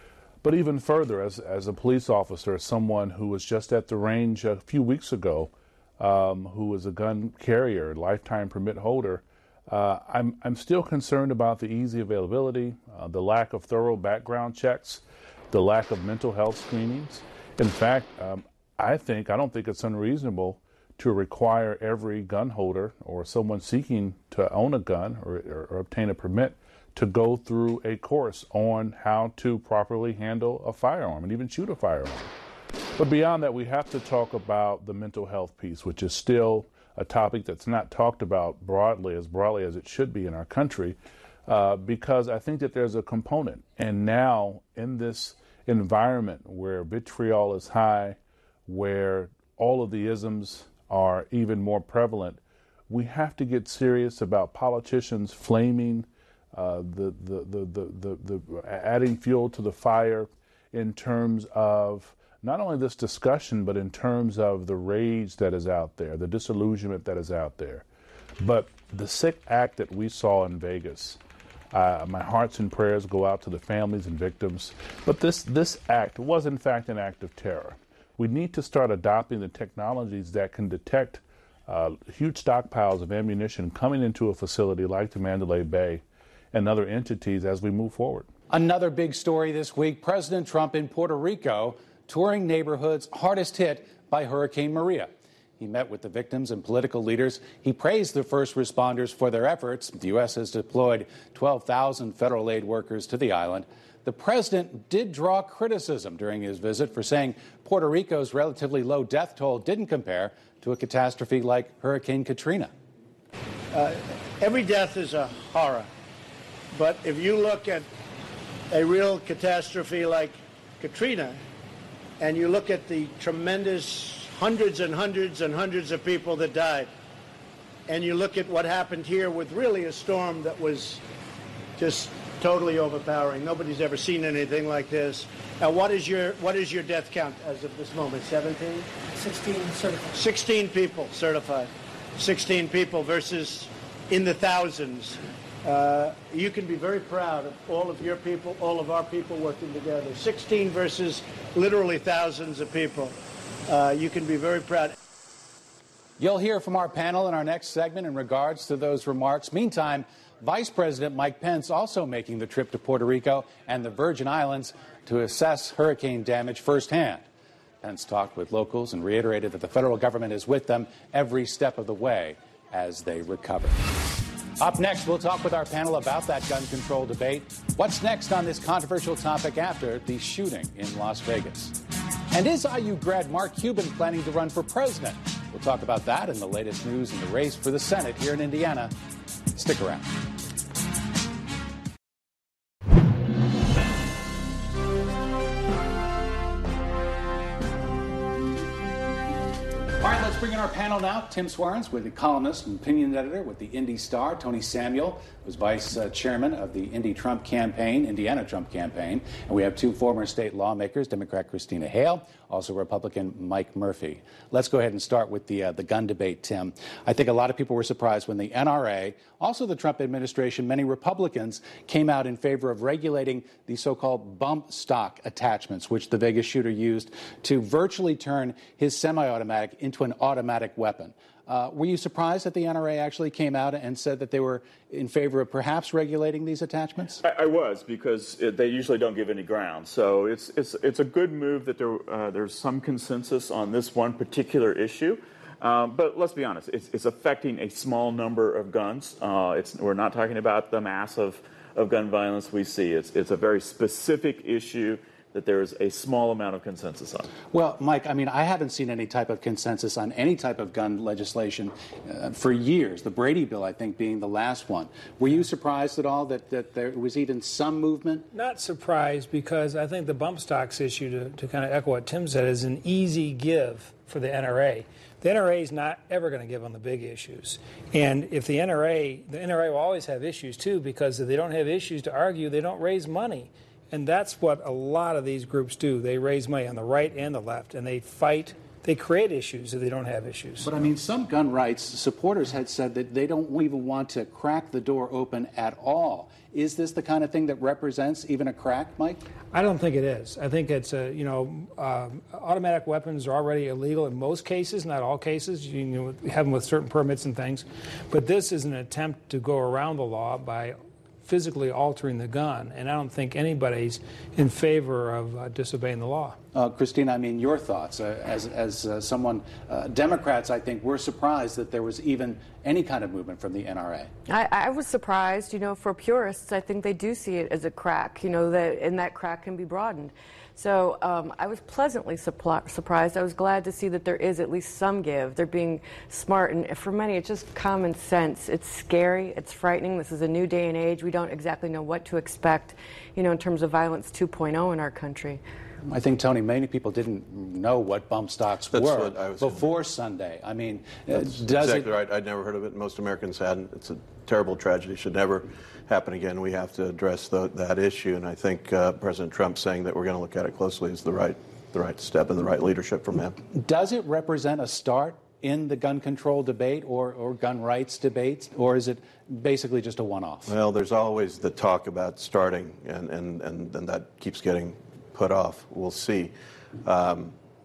but even further, as, as a police officer, as someone who was just at the range a few weeks ago, um, who was a gun carrier, lifetime permit holder, uh, I'm, I'm still concerned about the easy availability, uh, the lack of thorough background checks, the lack of mental health screenings. In fact, um, I think, I don't think it's unreasonable to require every gun holder or someone seeking to own a gun or, or, or obtain a permit to go through a course on how to properly handle a firearm and even shoot a firearm. But beyond that, we have to talk about the mental health piece, which is still a topic that's not talked about broadly, as broadly as it should be in our country, uh, because I think that there's a component. And now, in this environment where vitriol is high, where all of the isms are even more prevalent, we have to get serious about politicians flaming uh, the, the, the, the, the, the adding fuel to the fire in terms of not only this discussion, but in terms of the rage that is out there, the disillusionment that is out there. But the sick act that we saw in Vegas, uh, my hearts and prayers go out to the families and victims. But this, this act was, in fact, an act of terror. We need to start adopting the technologies that can detect uh, huge stockpiles of ammunition coming into a facility like the Mandalay Bay and other entities as we move forward. Another big story this week President Trump in Puerto Rico touring neighborhoods hardest hit by Hurricane Maria. He met with the victims and political leaders. He praised the first responders for their efforts. The U.S. has deployed 12,000 federal aid workers to the island. The president did draw criticism during his visit for saying Puerto Rico's relatively low death toll didn't compare to a catastrophe like Hurricane Katrina. Uh, every death is a horror. But if you look at a real catastrophe like Katrina, and you look at the tremendous hundreds and hundreds and hundreds of people that died, and you look at what happened here with really a storm that was just totally overpowering. Nobody's ever seen anything like this. Now, what is your what is your death count as of this moment? 17? 16 certified. 16 people certified. 16 people versus in the thousands. Uh, you can be very proud of all of your people, all of our people working together. 16 versus literally thousands of people. Uh, you can be very proud. You'll hear from our panel in our next segment in regards to those remarks. Meantime, Vice President Mike Pence also making the trip to Puerto Rico and the Virgin Islands to assess hurricane damage firsthand. Pence talked with locals and reiterated that the federal government is with them every step of the way as they recover. Up next, we'll talk with our panel about that gun control debate. What's next on this controversial topic after the shooting in Las Vegas? And is IU grad Mark Cuban planning to run for president? We'll talk about that and the latest news in the race for the Senate here in Indiana. Stick around. Our panel now. Tim Swarens, with the columnist and opinion editor with the Indy Star. Tony Samuel who's vice uh, chairman of the Indy Trump campaign, Indiana Trump campaign. And we have two former state lawmakers, Democrat Christina Hale, also Republican Mike Murphy. Let's go ahead and start with the, uh, the gun debate, Tim. I think a lot of people were surprised when the NRA, also the Trump administration, many Republicans came out in favor of regulating the so called bump stock attachments, which the Vegas shooter used to virtually turn his semi automatic into an automatic weapon. Uh, were you surprised that the NRA actually came out and said that they were in favor of perhaps regulating these attachments? I, I was because it, they usually don't give any ground. So it's it's it's a good move that there uh, there's some consensus on this one particular issue. Um, but let's be honest, it's, it's, affecting a small number of guns. Uh, we're not talking about the mass of, of gun violence we see. It's, it's a very specific issue that there is a small amount of consensus on. Well, Mike, I mean, I haven't seen any type of consensus on any type of gun legislation uh, for years. The Brady bill, I think, being the last one. Were you surprised at all that, that there was even some movement? Not surprised because I think the bump stocks issue, to, to kind of echo what Tim said, is an easy give for the NRA. The NRA is not ever going to give on the big issues. And if the NRA, the NRA will always have issues too, because if they don't have issues to argue, they don't raise money. And that's what a lot of these groups do. They raise money on the right and the left, and they fight. They create issues if they don't have issues. But I mean, some gun rights supporters had said that they don't even want to crack the door open at all. Is this the kind of thing that represents even a crack, Mike? I don't think it is. I think it's a you know um, automatic weapons are already illegal in most cases, not all cases. You, you know, have them with certain permits and things, but this is an attempt to go around the law by physically altering the gun, and I don't think anybody's in favor of uh, disobeying the law. Uh, Christine, I mean, your thoughts uh, as, as uh, someone, uh, Democrats, I think, were surprised that there was even any kind of movement from the NRA. I, I, was surprised, you know, for purists, I think they do see it as a crack, you know, that, and that crack can be broadened. So um, I was pleasantly surprised. I was glad to see that there is at least some give. They're being smart, and for many, it's just common sense. It's scary. It's frightening. This is a new day and age. We don't exactly know what to expect, you know, in terms of violence 2.0 in our country. I think Tony, many people didn't know what bump stocks That's were before gonna... Sunday. I mean, That's does exactly it... right. I'd never heard of it. Most Americans hadn't. It's a terrible tragedy. Should never happen again. We have to address the, that issue, and I think uh, President Trump saying that we're going to look at it closely is the right the right step and the right leadership from him. Does it represent a start in the gun control debate or, or gun rights debate, or is it basically just a one off? Well, there's always the talk about starting, and, and, and, and that keeps getting put off. We'll see. Um,